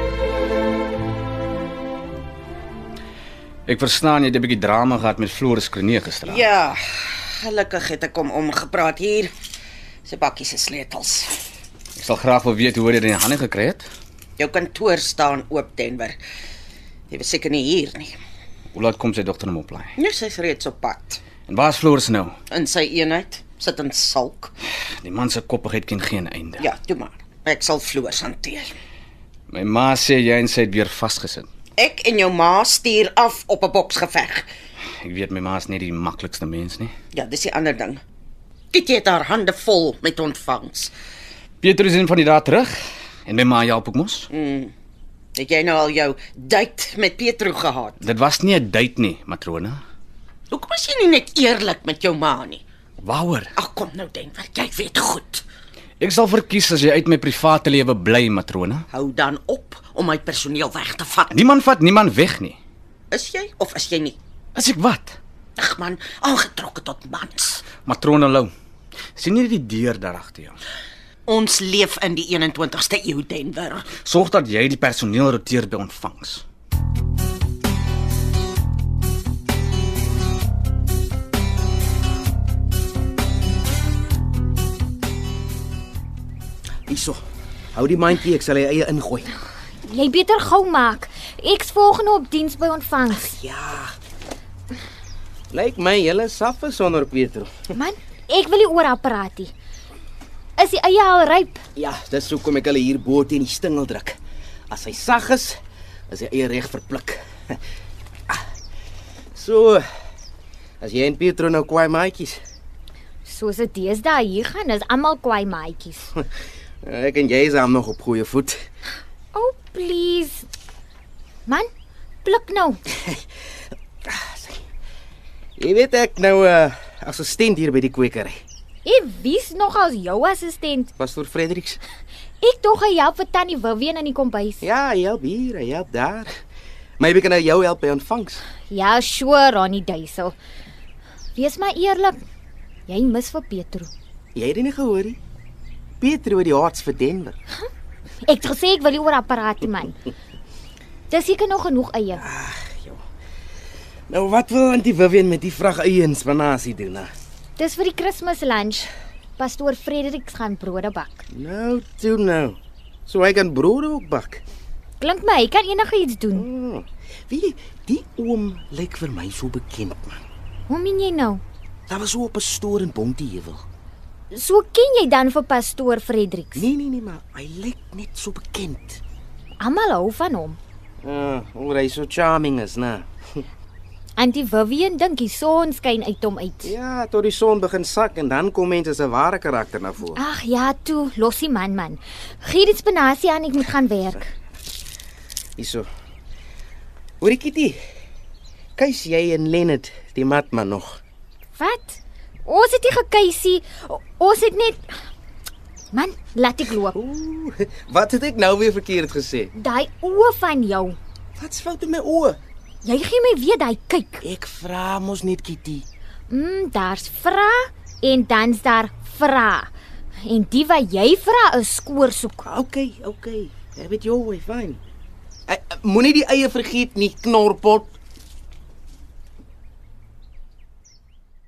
Ek verstaan jy het 'n bietjie drama gehad met Floris Krone gister. Ja, gelukkig het ek hom omgepraat hier. Sy bakkie se sleutels. Ek sal graag wil weet hoe jy dit in die hande gekry het. Jou kantoor staan oop Denver. Jy was seker nie hier nie. Hoe laat kom sy dogter hom oplaai? Nou sy's reeds op pad. En waar's Floris nou? In sy eenheid sit in sulk. Die man se koppigheid ken geen einde. Ja, toe maar. Ek sal floors hanteer. My ma sê jy en sy het weer vasgesit. Ek en jou ma stuur af op 'n boksgeveg. Ek weet my ma is nie die maklikste mens nie. Ja, dis die ander ding. Kitty het haar hande vol met ontvangs. Petrus is in van die daad terug en my ma help ook mos. Mm. Het jy nou al jou date met Petro gehad? Dit was nie 'n date nie, matrona. Hoekom is jy nie net eerlik met jou ma nie? Waaroor? Ag kom nou Denver, jy weet goed. Ek sal verkies as jy uit my private lewe bly, matrona. Hou dan op om my personeel weg te vat. Niemand vat niemand weg nie. Is jy of is jy nie? As ek wat? Ag man, aangetrokke tot mans. Matrona Lou. Sien jy die deur daar agter jou? Ons leef in die 21ste eeu Denver. Sorg dat jy die personeel roteer by ontvangs. Hyso. Hou die mandjie, ek sal hy eie ingooi. Jy beter gou maak. Ek's volgende op diens by ontvangs. Ja. Lyk my julle saf is sonder Pietro. Man, ek wil nie oor haar praat nie. Is die eie al ryp? Ja, dis hoekom ek hulle hier bo teen die stingel druk. As hy sag is, is hy eie reg verpluk. Ah. So as jy en Pietro nou kwaai maatjies. Soos dit deesdae hier gaan, is almal kwaai maatjies. Ek en jy is hom nog op goeie voet. Oh, please. Man, pluk nou. Jy weet ek nou 'n uh, assistent hier by die kwekery. Ek wie's nog as jou assistent. Pastoor Fredericks. Ek tog hy help vir tannie Vivian in die kombuis. Ja, hy help hier, hy help daar. Maybe kan hy jou help by ontvangs. Ja, sure, Ronnie Duisel. Wees maar eerlik. Jy mis vir Petro. Jy het dit nie gehoor nie. Pietro het die harts vir Denver. Ek het gesê ek wil nie oor haar praat nie, man. Dis seker nog genoeg eie. Nou wat wil Auntie Vivian met die vrag eie inspanasie doen? hè? Dis vir die Kersfees lunch. Pastoor Fredericks gaan brode bak. Nou, toe nou. So hy kan brood ook bak. Klink my hy kan enigiets doen. Hmm. Wie die oom lyk vir my so bekend man. Hoe min jy nou? Daar was so op 'n stoor in Bontheuwel. So ken jy dan vir pastoor Fredericks. Nee nee nee, maar hy lyk net so bekend. Almal hou van hom. Ja, oor hy so charming is, né? Antie Vivian dink die son skyn uit hom uit. Ja, tot die son begin sak en dan kom mense se ware karakter na vore. Ag ja, toe, los die man man. Gee dit spinasie aan, ek moet gaan werk. Hyso. Hoorie Kitty. Kys jy en Leonard die matman nog? Wat? Ons het nie gekuisie. Ons het net Man, laat ek loop. Ooh, wat het ek nou weer verkeerd gesê? Daai oë van jou. Wat's fout met my oë? Jy gee my weet hy kyk. Ek vra mos net Kitty. Mm, daar's vra en dan's daar vra. En die wat jy vra is skoorsoek. OK, OK. Have it your way, fine. Ek- ek Moenie die eie vergeet nie, knorpot.